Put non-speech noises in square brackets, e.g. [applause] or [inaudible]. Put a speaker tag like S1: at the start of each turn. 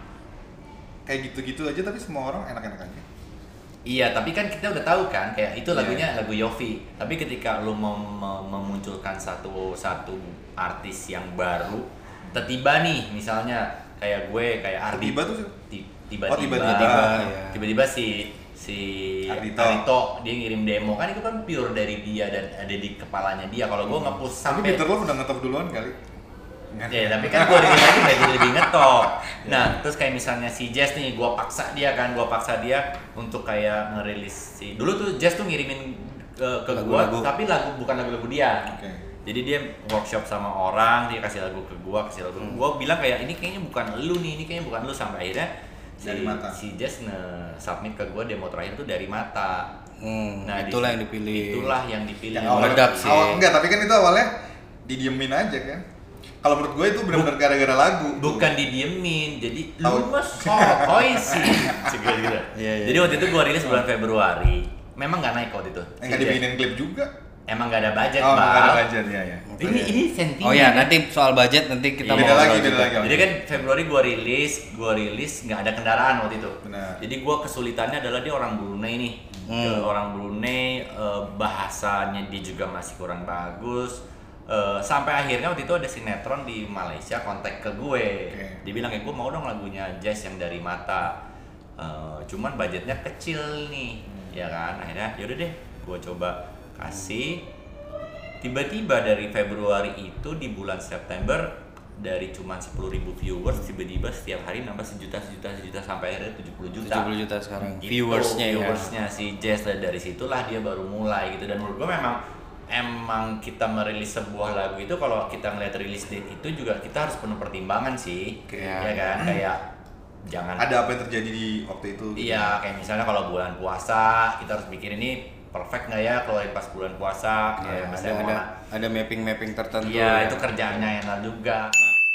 S1: kayak gitu-gitu aja tapi semua orang enak-enak aja
S2: iya tapi kan kita udah tahu kan kayak
S1: Iya.
S2: itu lagunya lagu Yofi tapi ketika lu mem- mem- memunculkan satu satu artis yang baru tiba-tiba nih misalnya kayak gue kayak Ardi
S1: Tiba tuh siapa?
S2: Ti-
S1: Oh,
S2: tiba-tiba
S1: tiba-tiba,
S3: ya.
S2: tiba-tiba si si
S1: Ardito.
S2: Arito dia ngirim demo kan itu kan pure dari dia dan ada di kepalanya dia kalau gue nge-push
S1: Iya. tapi
S2: sampai
S1: Peter Love udah ngetop duluan kali
S2: Ya, Iya. tapi kan gue dengerin lagi kayak jadi lebih ngetok.
S1: Iya.
S2: Nah, terus kayak misalnya si Jazz nih, gue paksa dia kan, gue paksa dia untuk kayak ngerilis si. Dulu tuh Jazz tuh ngirimin ke, ke gue,
S3: Lagu-lagu.
S2: tapi lagu bukan lagu-lagu dia.
S1: Oke.
S2: Jadi dia workshop sama orang, dia kasih lagu ke gue, kasih lagu.
S1: Hmm.
S2: Gue bilang kayak ini kayaknya bukan lu nih, ini kayaknya bukan lu sampai akhirnya si,
S1: Dari mata.
S2: si Jazz nge-submit ke gue demo terakhir tuh dari mata.
S3: Hmm,
S2: Nah, di-
S3: itulah yang dipilih.
S2: Itulah yang dipilih.
S1: yang
S3: awal- meledak sih.
S1: awal- enggak tapi kan itu awalnya didiemin aja kan kalau menurut gue itu benar-benar gara-gara lagu
S2: bukan didiemin jadi lu
S1: Tahu.
S2: mah sokoy
S1: [laughs]
S2: sih Segala gitu.
S3: Iya, iya.
S2: jadi waktu itu gua rilis bulan Februari memang nggak naik waktu itu
S1: enggak
S2: Si
S1: dibikinin klip juga
S2: Jack. emang nggak ada budget
S1: oh
S2: Bang.
S1: enggak ada aja ya ya
S2: ini ini sentimen
S3: Oh ya, nanti soal budget nanti kita
S2: Iya.
S3: mau
S1: Beda lagi,
S3: ngobrol
S1: beda
S3: juga.
S1: lagi.
S2: jadi kan Februari gua rilis gua rilis nggak ada kendaraan waktu itu
S1: Benar.
S2: jadi gua kesulitannya adalah dia orang Brunei nih
S3: Hmm.
S2: Dia orang Brunei eh, bahasanya dia juga masih kurang bagus Eh, sampai akhirnya waktu itu ada sinetron di Malaysia kontak ke gue
S1: Oke.
S2: dibilang kayak gue mau dong lagunya jazz yang dari mata Eh, cuman budgetnya kecil nih ya kan akhirnya yaudah deh gue coba kasih tiba-tiba dari Februari itu di bulan September dari cuman 10.000 viewers tiba-tiba setiap hari nambah sejuta sejuta sejuta sampai akhirnya 70 juta
S3: 70 juta sekarang.
S2: Gitu,
S3: Viewersnya ya.
S2: viewersnya si Jazz dan dari situlah dia baru mulai gitu dan menurut gue memang emang kita merilis sebuah lagu itu kalau kita ngeliat rilis date itu juga kita harus penuh pertimbangan sih
S3: Oke.
S2: ya kan kayak jangan
S1: ada apa yang terjadi di waktu itu
S2: Iya, kayak misalnya kalau bulan puasa kita harus bikin ini perfect nggak ya keluarin pas bulan
S3: Ya,
S2: puasa keluarin pas
S3: ada
S2: saya mau
S3: ada
S2: na-
S3: ada mapping mapping tertentu.
S2: iya
S3: ya.
S2: itu kerjaannya yang juga